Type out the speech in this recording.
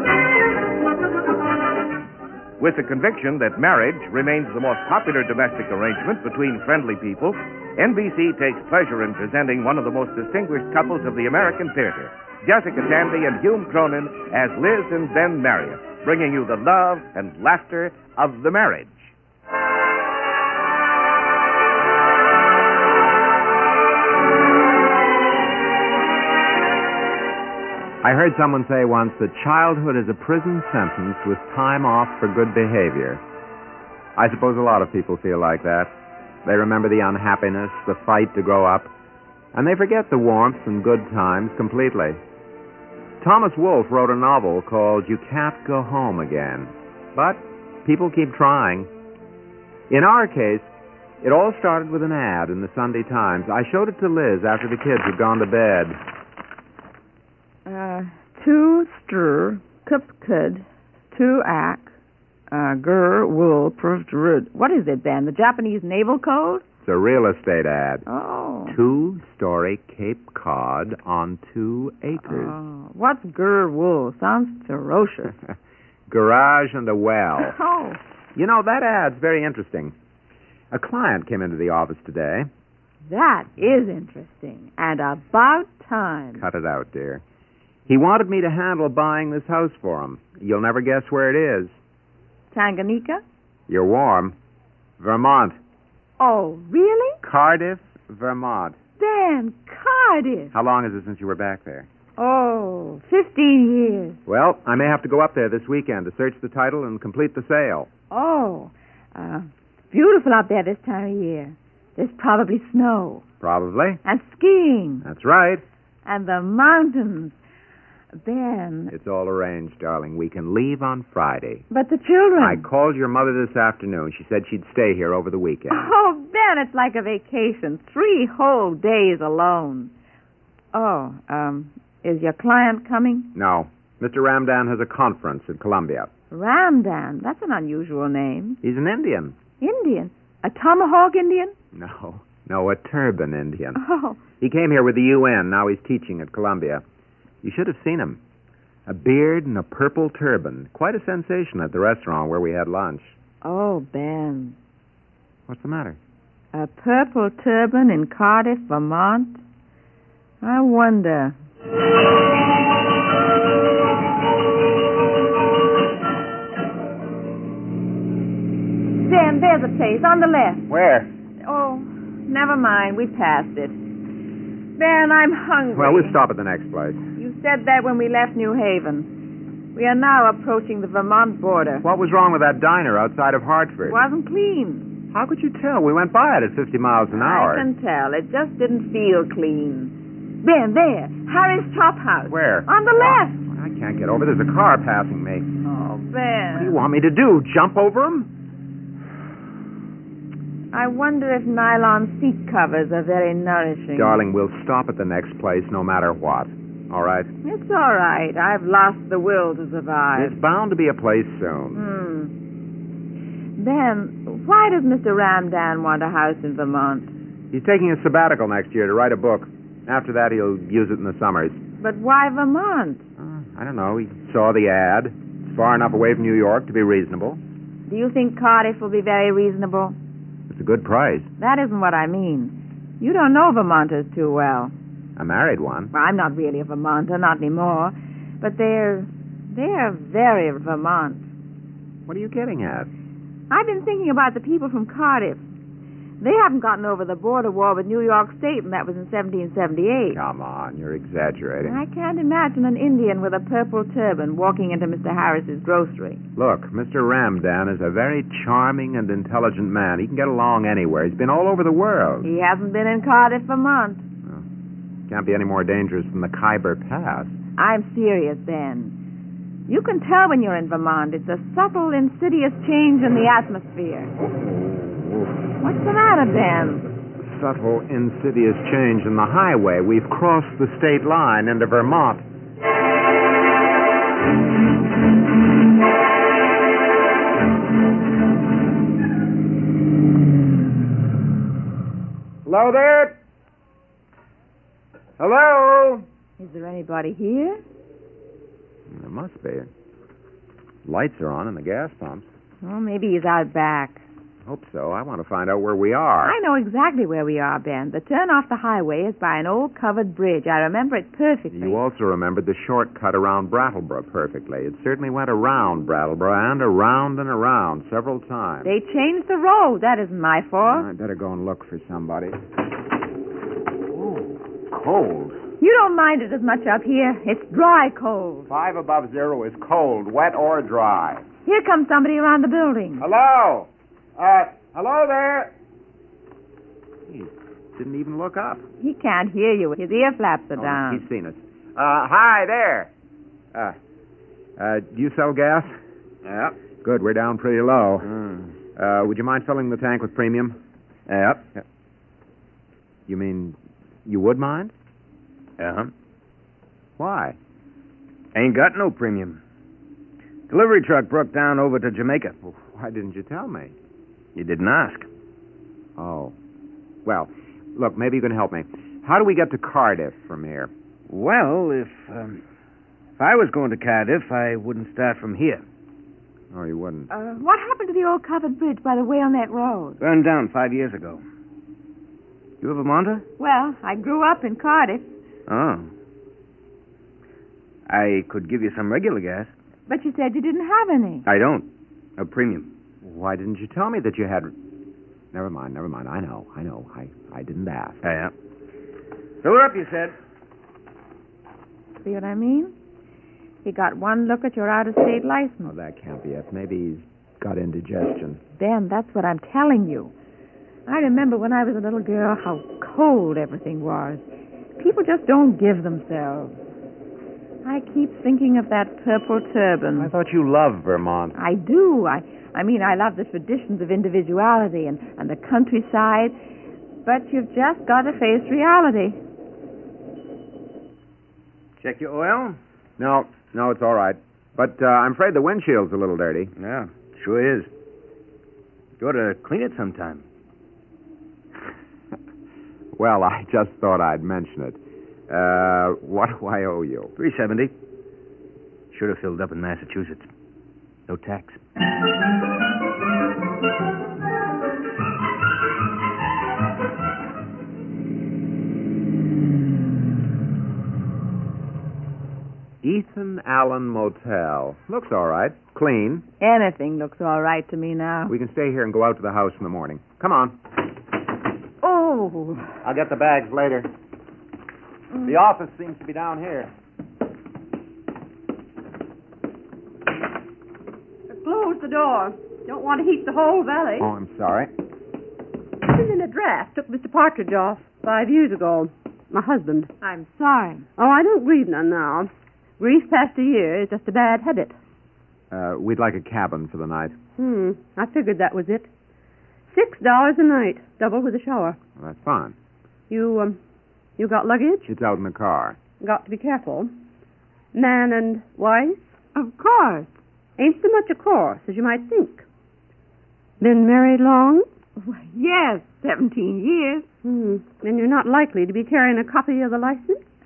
With the conviction that marriage remains the most popular domestic arrangement between friendly people, NBC takes pleasure in presenting one of the most distinguished couples of the American theater, Jessica Tandy and Hume Cronin as Liz and Ben Marriott, bringing you the love and laughter of the marriage. I heard someone say once that childhood is a prison sentence with time off for good behavior. I suppose a lot of people feel like that. They remember the unhappiness, the fight to grow up, and they forget the warmth and good times completely. Thomas Wolfe wrote a novel called You Can't Go Home Again, but people keep trying. In our case, it all started with an ad in the Sunday Times. I showed it to Liz after the kids had gone to bed. Uh, two stir, cupcud, two ak, uh, gur, wool, proved rud. What is it, Ben? The Japanese naval code? It's a real estate ad. Oh. Two story Cape Cod on two acres. Oh. What's gur wool? Sounds ferocious. Garage and a well. Oh. you know, that ad's very interesting. A client came into the office today. That is interesting. And about time. Cut it out, dear. He wanted me to handle buying this house for him. You'll never guess where it is. Tanganyika? You're warm. Vermont. Oh, really? Cardiff, Vermont. Ben, Cardiff. How long is it since you were back there? Oh, 15 years. Well, I may have to go up there this weekend to search the title and complete the sale. Oh, uh, beautiful out there this time of year. There's probably snow Probably. and skiing That's right. and the mountains. Ben, It's all arranged, darling. We can leave on Friday. but the children. I called your mother this afternoon. She said she'd stay here over the weekend. Oh, Ben, it's like a vacation. Three whole days alone. Oh, um, is your client coming? No. Mr. Ramdan has a conference in Columbia. Ramdan. That's an unusual name. He's an Indian. Indian. A tomahawk Indian? No. No, a turban Indian. Oh, He came here with the UN. Now he's teaching at Columbia. You should have seen him. A beard and a purple turban. Quite a sensation at the restaurant where we had lunch. oh, Ben. What's the matter? A purple turban in Cardiff, Vermont? I wonder. Ben, there's a place on the left. Where? Oh, never mind. We passed it. Ben, I'm hungry. Well, we'll stop at the next place. You said that when we left New Haven. We are now approaching the Vermont border. What was wrong with that diner outside of Hartford? Wasn't clean. How could you tell? We went by it at 50 miles an hour. I can tell. It just didn't feel clean. Ben, there. Harry's Chop House. Where? On the left. I can't get over. There's a car passing me. Oh, What do you Ben. want me to do? Jump over him? I wonder if nylon seat covers are very nourishing. Darling, we'll stop at the next place no matter what. All right? It's all right. I've lost the will to survive. It's bound to be a place soon. Hmm. Ben, why does Mr. Ramdan want a house in Vermont? He's taking a sabbatical next year to write a book. After that, he'll use it in the summers. But why Vermont? Uh, I don't know. He saw the ad. It's far enough away from New York to be reasonable. Do you think Cardiff will be very reasonable? It's a good price. That isn't what I mean. You don't know Vermonters too well. I married one. Well, I'm not really a Vermonter, not anymore. But they're they're very Vermont. What are you getting at? I've been thinking about the people from Cardiff. They haven't gotten over the border war with New York State, and that was in 1778. Come on, you're exaggerating. I can't imagine an Indian with a purple turban walking into Mr. Harris's grocery. Look, Mr. Ramdan is a very charming and intelligent man. He can get along anywhere. He's been all over the world. He hasn't been in Cardiff for months. Can't be any more dangerous than the Khyber Pass. I'm serious, Ben. You can tell when you're in Vermont. It's a subtle, insidious change in the atmosphere. What's the matter, Ben? Subtle, insidious change in the highway. We've crossed the state line into Vermont. Hello there. Hello? Is there anybody here? There must be. Lights are on in the gas pumps. Oh, maybe he's out back. Hope so. I want to find out where we are. I know exactly where we are, Ben. The turn off the highway is by an old covered bridge. I remember it perfectly. You also remembered the shortcut around Brattleboro perfectly. It certainly went around Brattleboro and around and around several times. They changed the road. That isn't my fault. I'd better go and look for somebody. cold. You don't mind it as much up here. It's dry cold. Five above zero is cold, wet or dry. Here comes somebody around the building. Hello? Uh, hello there? He didn't even look up. He can't hear you. His ear flaps are Oh, down. He's seen us. Uh, hi there. Uh, uh, do you sell gas? Yep. Good, we're down pretty low. Mm. Uh, would you mind filling the tank with premium? Yep. You mean you would mind? Uh-huh. Why? Ain't got no premium. Delivery truck broke down over to Jamaica. Well, why didn't you tell me? You didn't ask. Oh. Well, look, maybe you can help me. How do we get to Cardiff from here? Well, if um, if I was going to Cardiff, I wouldn't start from here. Oh, you wouldn't. Uh, what happened to the old covered bridge by the way on that road? Burned down five years ago. You a Vermonter? Well, I grew up in Cardiff, Oh. I could give you some regular gas. but you said you didn't have any. I don't. A premium. Why didn't you tell me that you had. Never mind, never mind. I know, I know. I, I didn't ask. Yeah. Fill her up, you said. See what I mean? He got one look at your out of state license. Oh, that can't be it. Maybe he's got indigestion. Ben, that's what I'm telling you. I remember when I was a little girl how cold everything was. People just don't give themselves. I keep thinking of that purple I turban. thought you loved Vermont. I do. I, I mean, I love the traditions of individuality and, and the countryside, but you've just got to face reality. Check your oil. No, no, it's all right. But uh, I'm afraid the windshield's a little dirty. Yeah, sure is. You ought to clean it sometime. Well, I just thought I'd mention it. Uh, what do I owe you? 370. Should have filled up in Massachusetts. No tax. Ethan Allen Motel. Looks all right. Clean. Anything looks all right to me now. We can stay here and go out to the house in the morning. Come on. Oh, I'll get the bags later. The office seems to be down here. close the door. Don't want to heat the whole valley. Oh, I'm sorry. This is an address. Took Mr. Partridge off five years ago. My husband. I'm sorry. Oh, I don't grieve none now. Grief past a year is just a bad habit. Uh, we'd like a cabin for the night. Hmm. I figured that was it. Six dollars a night, double with a shower. Well, that's fine. You, um, you got luggage? It's out in the car. Got to be careful. Man and wife? Of course. Ain't so much a course as you might think. Been married long? Yes, 17 years. Hmm. Then you're not likely to be carrying a copy of the license?